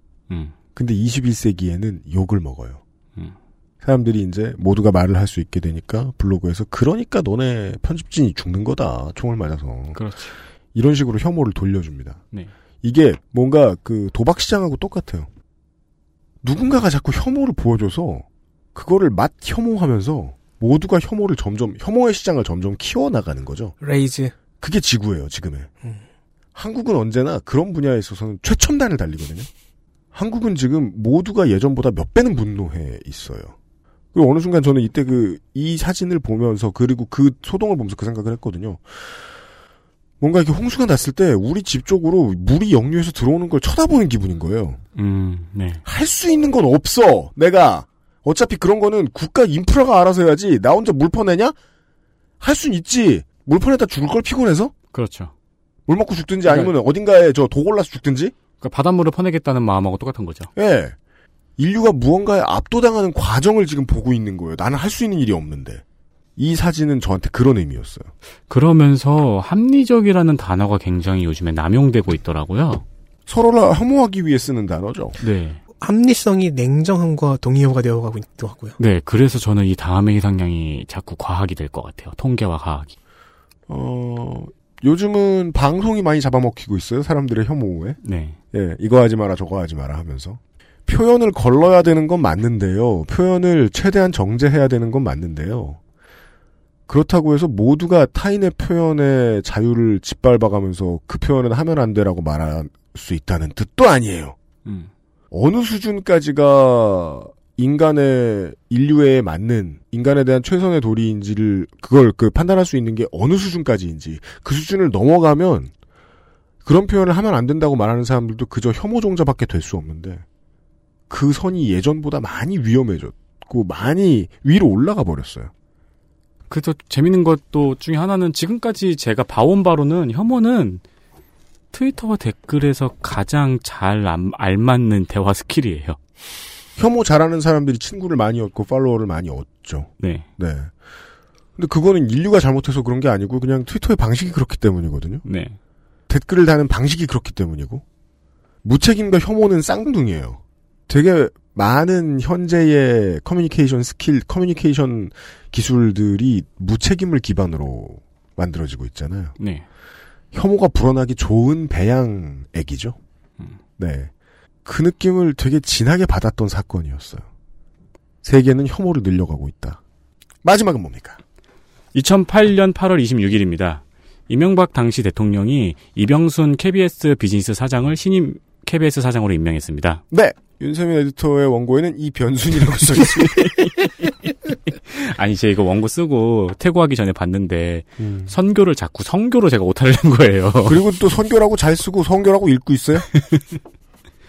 음. 근데 21세기에는 욕을 먹어요. 음. 사람들이 이제 모두가 말을 할 수 있게 되니까 블로그에서 그러니까 너네 편집진이 죽는 거다. 총을 맞아서. 그렇지. 이런 식으로 혐오를 돌려줍니다. 네. 이게 뭔가 그 도박 시장하고 똑같아요. 누군가가 자꾸 혐오를 보여줘서 그거를 맛 혐오하면서 모두가 혐오를 점점 혐오의 시장을 점점 키워 나가는 거죠. 레이즈. 그게 지구예요, 지금의. 한국은 언제나 그런 분야에 있어서는 최첨단을 달리거든요. 한국은 지금 모두가 예전보다 몇 배는 분노해 있어요. 그리고 어느 순간 저는 이때 그, 이 사진을 보면서, 그리고 그 소동을 보면서 그 생각을 했거든요. 뭔가 이렇게 홍수가 났을 때, 우리 집 쪽으로 물이 역류해서 들어오는 걸 쳐다보는 기분인 거예요. 음, 네. 할 수 있는 건 없어, 내가. 어차피 그런 거는 국가 인프라가 알아서 해야지, 나 혼자 물 퍼내냐? 할 순 있지. 물 퍼내다 죽을 걸 피곤해서? 그렇죠. 물 먹고 죽든지 아니면 어딘가에 저 도골라서 죽든지? 그러니까 바닷물을 퍼내겠다는 마음하고 똑같은 거죠. 예. 인류가 무언가에 압도당하는 과정을 지금 보고 있는 거예요. 나는 할 수 있는 일이 없는데. 이 사진은 저한테 그런 의미였어요. 그러면서 합리적이라는 단어가 굉장히 요즘에 남용되고 있더라고요. 서로를 혐오하기 위해 쓰는 단어죠. 네. 합리성이 냉정함과 동의어가 되어가고 있기도 하고요. 네, 그래서 저는 이 다음의 희상량이 자꾸 과학이 될 것 같아요. 통계와 과학이. 어, 요즘은 방송이 많이 잡아먹히고 있어요. 사람들의 혐오에. 네. 예, 이거 하지 마라, 저거 하지 마라 하면서. 표현을 걸러야 되는 건 맞는데요. 표현을 최대한 정제해야 되는 건 맞는데요. 그렇다고 해서 모두가 타인의 표현의 자유를 짓밟아가면서 그 표현은 하면 안 되라고 말할 수 있다는 뜻도 아니에요. 음. 어느 수준까지가 인간의 인류에 맞는 인간에 대한 최선의 도리인지를 그걸 그 판단할 수 있는 게 어느 수준까지인지 그 수준을 넘어가면 그런 표현을 하면 안 된다고 말하는 사람들도 그저 혐오종자밖에 될 수 없는데 그 선이 예전보다 많이 위험해졌고 많이 위로 올라가 버렸어요. 그래서 재밌는 것도 중에 하나는 지금까지 제가 봐온 바로는 혐오는 트위터와 댓글에서 가장 잘 알맞는 대화 스킬이에요. 혐오 잘하는 사람들이 친구를 많이 얻고 팔로워를 많이 얻죠. 네. 네. 근데 그거는 인류가 잘못해서 그런 게 아니고 그냥 트위터의 방식이 그렇기 때문이거든요. 네. 댓글을 다는 방식이 그렇기 때문이고 무책임과 혐오는 쌍둥이에요. 되게 많은 현재의 커뮤니케이션 스킬, 커뮤니케이션 기술들이 무책임을 기반으로 만들어지고 있잖아요. 네. 혐오가 불어나기 좋은 배양액이죠. 네. 그 느낌을 되게 진하게 받았던 사건이었어요. 세계는 혐오를 늘려가고 있다. 마지막은 뭡니까? 2008년 8월 26일입니다. 이명박 당시 대통령이 이병순 KBS 비즈니스 사장을 신임 KBS 사장으로 임명했습니다. 네. 윤세민 에디터의 원고에는 이 변순이라고 써 있습니다. 아니, 제가 이거 원고 쓰고 퇴고하기 전에 봤는데 음. 선교를 자꾸 성교로 제가 오타를 낸 거예요. 그리고 또 선교라고 잘 쓰고 성교라고 읽고 있어요?